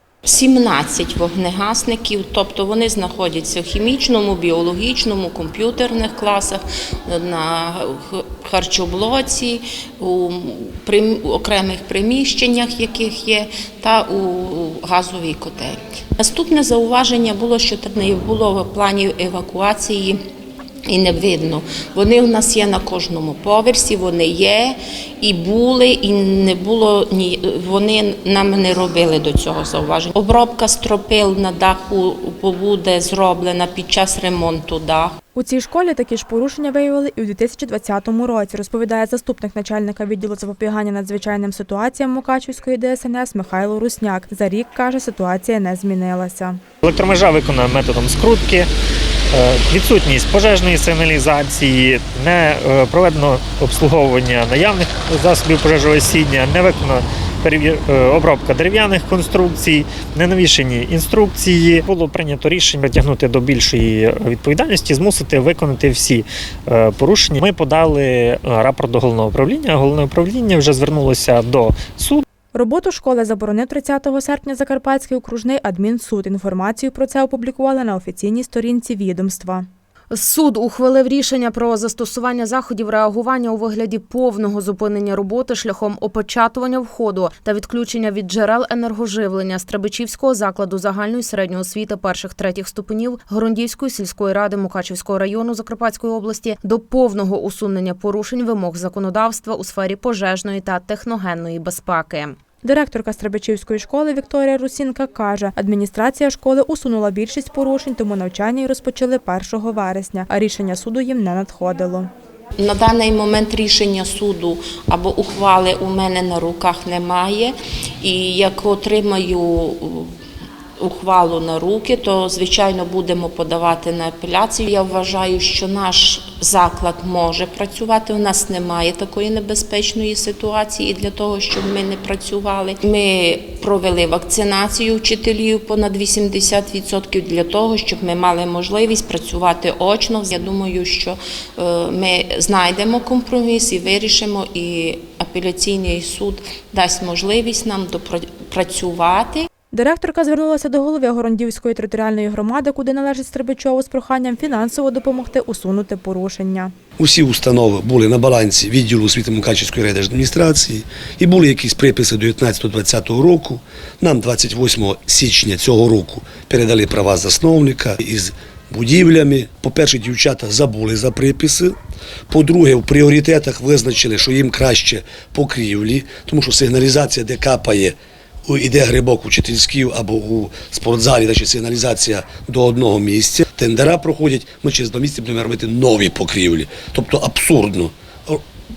17 вогнегасників, тобто вони знаходяться в хімічному, біологічному, комп'ютерних класах, на харчоблоці, у окремих приміщеннях, яких є, та у газовій котельні. Наступне зауваження було, що не було в плані евакуації. І не видно. Вони у нас є на кожному поверсі, вони є і були, і не було ні. Вони нам не робили до цього зауважень. Обробка стропил на даху буде зроблена під час ремонту даху. У цій школі такі ж порушення виявили і у 2020 році, розповідає заступник начальника відділу запобігання надзвичайним ситуаціям Мукачівської ДСНС Михайло Русняк. За рік каже, ситуація не змінилася. Електромежа виконана методом скрутки, відсутність пожежної сигналізації, не е, проведено обслуговування наявних засобів пожежогасіння, не перевір- е, обробка дерев'яних конструкцій, не навішені інструкції. Було прийнято рішення притягнути до більшої відповідальності, змусити виконати всі е, порушення. Ми подали е, рапорт до головного управління. Головне управління вже звернулося до суду. Роботу школи заборонив 30 серпня Закарпатський окружний адмінсуд. Інформацію про це опублікували на офіційній сторінці відомства. Суд ухвалив рішення про застосування заходів реагування у вигляді повного зупинення роботи шляхом опечатування входу та відключення від джерел енергоживлення Страбичівського закладу загальної середньої освіти перших третіх ступенів Горундівської сільської ради Мукачівського району Закарпатської області до повного усунення порушень вимог законодавства у сфері пожежної та техногенної безпеки. Директорка Страбичівської школи Вікторія Русінка каже, адміністрація школи усунула більшість порушень, тому навчання й розпочали 1 вересня, а рішення суду їм не надходило. На даний момент рішення суду або ухвали у мене на руках немає. І як отримаю ухвалу на руки, то звичайно будемо подавати на апеляцію. Я вважаю, що наш заклад може працювати. У нас немає такої небезпечної ситуації для того, щоб ми не працювали. Ми провели вакцинацію вчителів понад 80% для того, щоб ми мали можливість працювати очно. Я думаю, що е, ми знайдемо компроміс і вирішимо, і апеляційний суд дасть можливість нам допрацювати. Директорка звернулася до голови Горондівської територіальної громади, куди належить Стрибичову, з проханням фінансово допомогти усунути порушення. Усі установи були на балансі відділу освіти Мукачівської райдержадміністрації і були якісь приписи 19-20 року. Нам 28 січня цього року передали права засновника із будівлями. По-перше, дівчата забули за приписи. По-друге, в пріоритетах визначили, що їм краще покрівлі, тому що сигналізація, де капає, іде грибок учительський або у спортзалі, значить сигналізація до одного місця. Тендера проходять, ми через два місяці будемо робити нові покрівлі. Тобто абсурдно